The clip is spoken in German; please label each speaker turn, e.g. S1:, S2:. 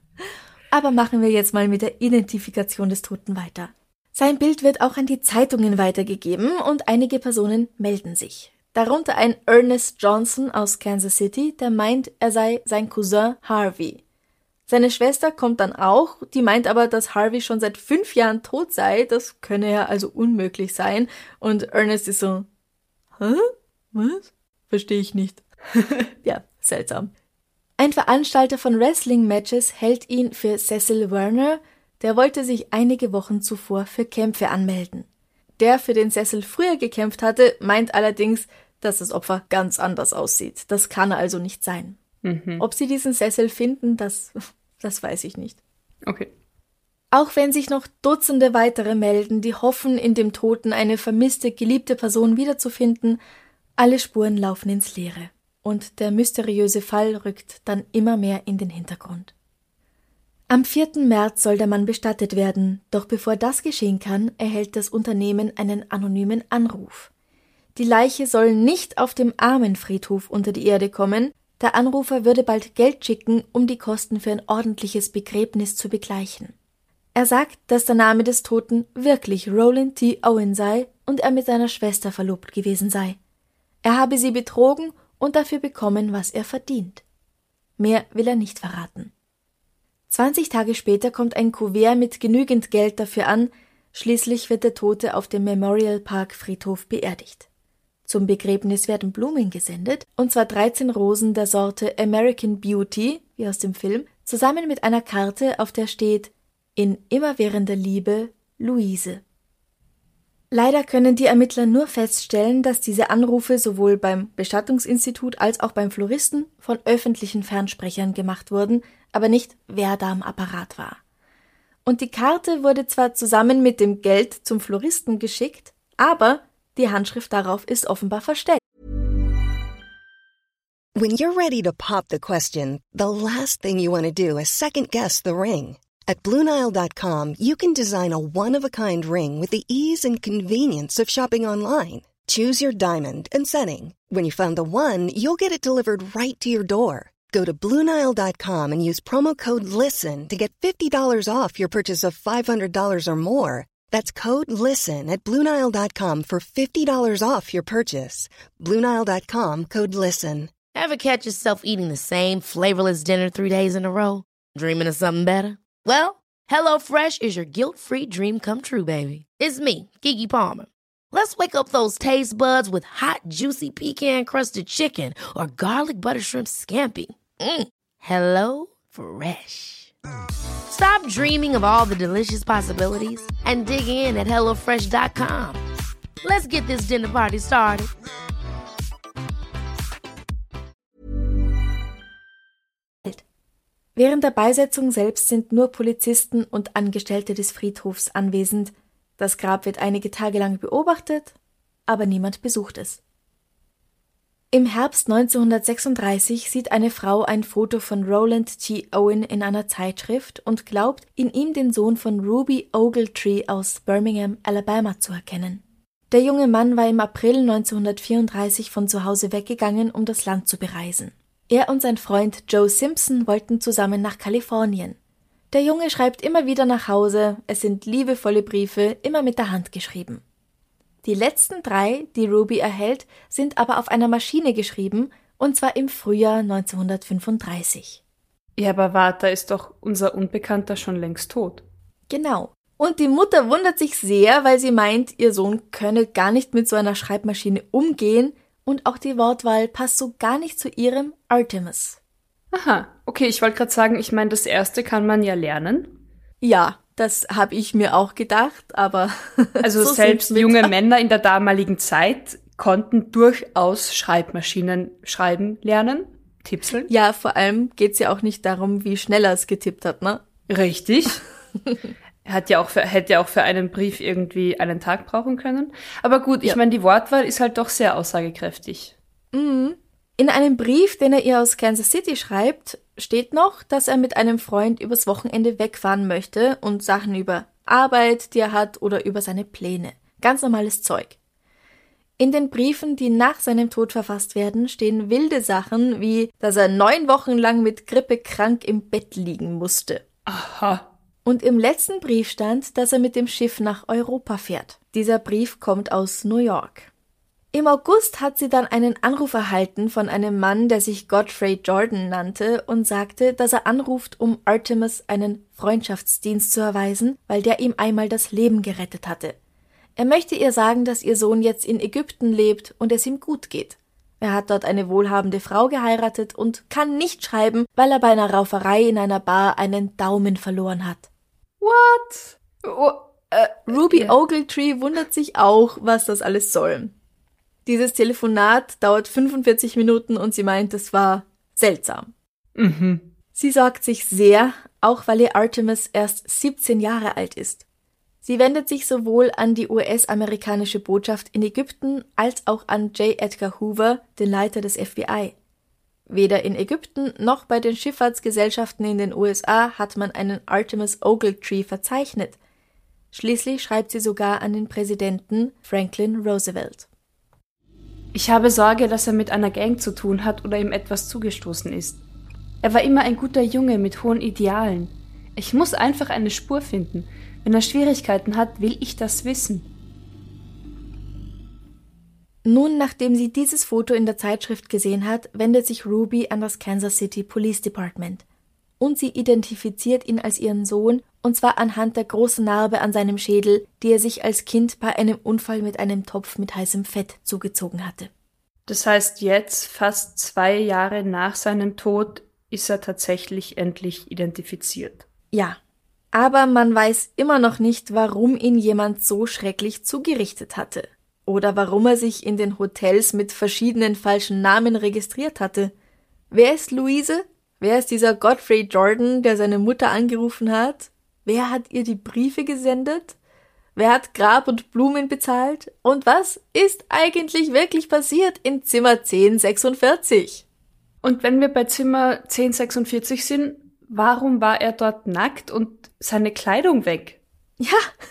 S1: Aber machen wir jetzt mal mit der Identifikation des Toten weiter. Sein Bild wird auch an die Zeitungen weitergegeben und einige Personen melden sich. Darunter ein Ernest Johnson aus Kansas City, der meint, er sei sein Cousin Harvey. Seine Schwester kommt dann auch, die meint aber, dass Harvey schon seit fünf Jahren tot sei, das könne ja also unmöglich sein. Und Ernest ist so, hä? Was? Verstehe ich nicht. ja, seltsam. Ein Veranstalter von Wrestling-Matches hält ihn für Cecil Werner, der wollte sich einige Wochen zuvor für Kämpfe anmelden. Der, für den Cecil früher gekämpft hatte, meint allerdings, dass das Opfer ganz anders aussieht. Das kann also nicht sein. Ob sie diesen Cecil finden, das, das weiß ich nicht.
S2: Okay.
S1: Auch wenn sich noch Dutzende weitere melden, die hoffen, in dem Toten eine vermisste, geliebte Person wiederzufinden, alle Spuren laufen ins Leere. Und der mysteriöse Fall rückt dann immer mehr in den Hintergrund. Am 4. März soll der Mann bestattet werden, doch bevor das geschehen kann, erhält das Unternehmen einen anonymen Anruf. Die Leiche soll nicht auf dem Armenfriedhof unter die Erde kommen, der Anrufer würde bald Geld schicken, um die Kosten für ein ordentliches Begräbnis zu begleichen. Er sagt, dass der Name des Toten wirklich Roland T. Owen sei und er mit seiner Schwester verlobt gewesen sei. Er habe sie betrogen und dafür bekommen, was er verdient. Mehr will er nicht verraten. 20 Tage später kommt ein Kuvert mit genügend Geld dafür an, schließlich wird der Tote auf dem Memorial Park Friedhof beerdigt. Zum Begräbnis werden Blumen gesendet, und zwar 13 Rosen der Sorte American Beauty, wie aus dem Film, zusammen mit einer Karte, auf der steht In immerwährender Liebe, Luise. Leider können die Ermittler nur feststellen, dass diese Anrufe sowohl beim Bestattungsinstitut als auch beim Floristen von öffentlichen Fernsprechern gemacht wurden, aber nicht wer da am Apparat war. Und die Karte wurde zwar zusammen mit dem Geld zum Floristen geschickt, aber die Handschrift darauf ist offenbar versteckt.
S3: When you're ready to pop the question, the last thing you want to do is second guess the ring. At Bluenile.com, you can design a one of a kind ring with the ease and convenience of shopping online. Choose your diamond and setting. When you find the one, you'll get it delivered right to your door. Go to Bluenile.com and use promo code LISTEN to get $50 off your purchase of $500 or more. That's code LISTEN at Bluenile.com for $50 off your purchase. Bluenile.com code LISTEN.
S4: Ever catch yourself eating the same flavorless dinner three days in a row? Dreaming of something better? Well, HelloFresh is your guilt-free dream come true, baby. It's me, Kiki Palmer. Let's wake up those taste buds with hot, juicy pecan-crusted chicken or garlic butter shrimp scampi. Mm. Hello Fresh. Stop dreaming of all the delicious possibilities and dig in at HelloFresh.com. Let's get this dinner party started.
S1: Während der Beisetzung selbst sind nur Polizisten und Angestellte des Friedhofs anwesend. Das Grab wird einige Tage lang beobachtet, aber niemand besucht es. Im Herbst 1936 sieht eine Frau ein Foto von Roland T. Owen in einer Zeitschrift und glaubt, in ihm den Sohn von Ruby Ogletree aus Birmingham, Alabama zu erkennen. Der junge Mann war im April 1934 von zu Hause weggegangen, um das Land zu bereisen. Er und sein Freund Joe Simpson wollten zusammen nach Kalifornien. Der Junge schreibt immer wieder nach Hause, es sind liebevolle Briefe, immer mit der Hand geschrieben. Die letzten drei, die Ruby erhält, sind aber auf einer Maschine geschrieben, und zwar im Frühjahr 1935.
S2: Ja, aber warte, da ist doch unser Unbekannter schon längst tot.
S1: Genau. Und die Mutter wundert sich sehr, weil sie meint, ihr Sohn könne gar nicht mit so einer Schreibmaschine umgehen, und auch die Wortwahl passt so gar nicht zu ihrem Artemis.
S2: Aha, okay, ich wollte gerade sagen, ich meine, das erste kann man ja lernen.
S1: Ja, das habe ich mir auch gedacht, aber
S2: Also
S1: so
S2: selbst junge Männer in der damaligen Zeit konnten durchaus Schreibmaschinen schreiben lernen. Tipseln?
S1: Ja, vor allem geht's ja auch nicht darum, wie schnell er es getippt hat, ne?
S2: Richtig. hat ja auch für, hätte ja auch für einen Brief irgendwie einen Tag brauchen können. Aber gut, ich
S1: Ja.
S2: meine, die Wortwahl ist halt doch sehr aussagekräftig.
S1: In einem Brief, den er ihr aus Kansas City schreibt, steht noch, dass er mit einem Freund übers Wochenende wegfahren möchte und Sachen über Arbeit, die er hat, oder über seine Pläne. Ganz normales Zeug. In den Briefen, die nach seinem Tod verfasst werden, stehen wilde Sachen wie, dass er neun Wochen lang mit Grippe krank im Bett liegen musste.
S2: Aha.
S1: Und im letzten Brief stand, dass er mit dem Schiff nach Europa fährt. Dieser Brief kommt aus New York. Im August hat sie dann einen Anruf erhalten von einem Mann, der sich Godfrey Jordan nannte und sagte, dass er anruft, um Artemis einen Freundschaftsdienst zu erweisen, weil der ihm einmal das Leben gerettet hatte. Er möchte ihr sagen, dass ihr Sohn jetzt in Ägypten lebt und es ihm gut geht. Er hat dort eine wohlhabende Frau geheiratet und kann nicht schreiben, weil er bei einer Rauferei in einer Bar einen Daumen verloren hat.
S2: What? Oh, äh,
S1: Ruby
S2: ja.
S1: Ogletree wundert sich auch, was das alles soll. Dieses Telefonat dauert 45 Minuten und sie meint, es war seltsam.
S2: Mhm.
S1: Sie sorgt sich sehr, auch weil ihr Artemis erst 17 Jahre alt ist. Sie wendet sich sowohl an die US-amerikanische Botschaft in Ägypten als auch an J. Edgar Hoover, den Leiter des FBI. Weder in Ägypten noch bei den Schifffahrtsgesellschaften in den USA hat man einen Artemis Ogletree verzeichnet. Schließlich schreibt sie sogar an den Präsidenten Franklin Roosevelt.
S2: Ich habe Sorge, dass er mit einer Gang zu tun hat oder ihm etwas zugestoßen ist. Er war immer ein guter Junge mit hohen Idealen. Ich muss einfach eine Spur finden. Wenn er Schwierigkeiten hat, will ich das wissen.
S1: Nun, nachdem sie dieses Foto in der Zeitschrift gesehen hat, wendet sich Ruby an das Kansas City Police Department. Und sie identifiziert ihn als ihren Sohn, und zwar anhand der großen Narbe an seinem Schädel, die er sich als Kind bei einem Unfall mit einem Topf mit heißem Fett zugezogen hatte.
S2: Das heißt, jetzt, fast zwei Jahre nach seinem Tod, ist er tatsächlich endlich identifiziert.
S1: Ja. Aber man weiß immer noch nicht, warum ihn jemand so schrecklich zugerichtet hatte. Oder warum er sich in den Hotels mit verschiedenen falschen Namen registriert hatte. Wer ist Luise? Wer ist dieser Godfrey Jordan, der seine Mutter angerufen hat? Wer hat ihr die Briefe gesendet? Wer hat Grab und Blumen bezahlt? Und was ist eigentlich wirklich passiert in Zimmer 1046?
S2: Und wenn wir bei Zimmer 1046 sind, warum war er dort nackt und seine Kleidung weg?
S1: Ja,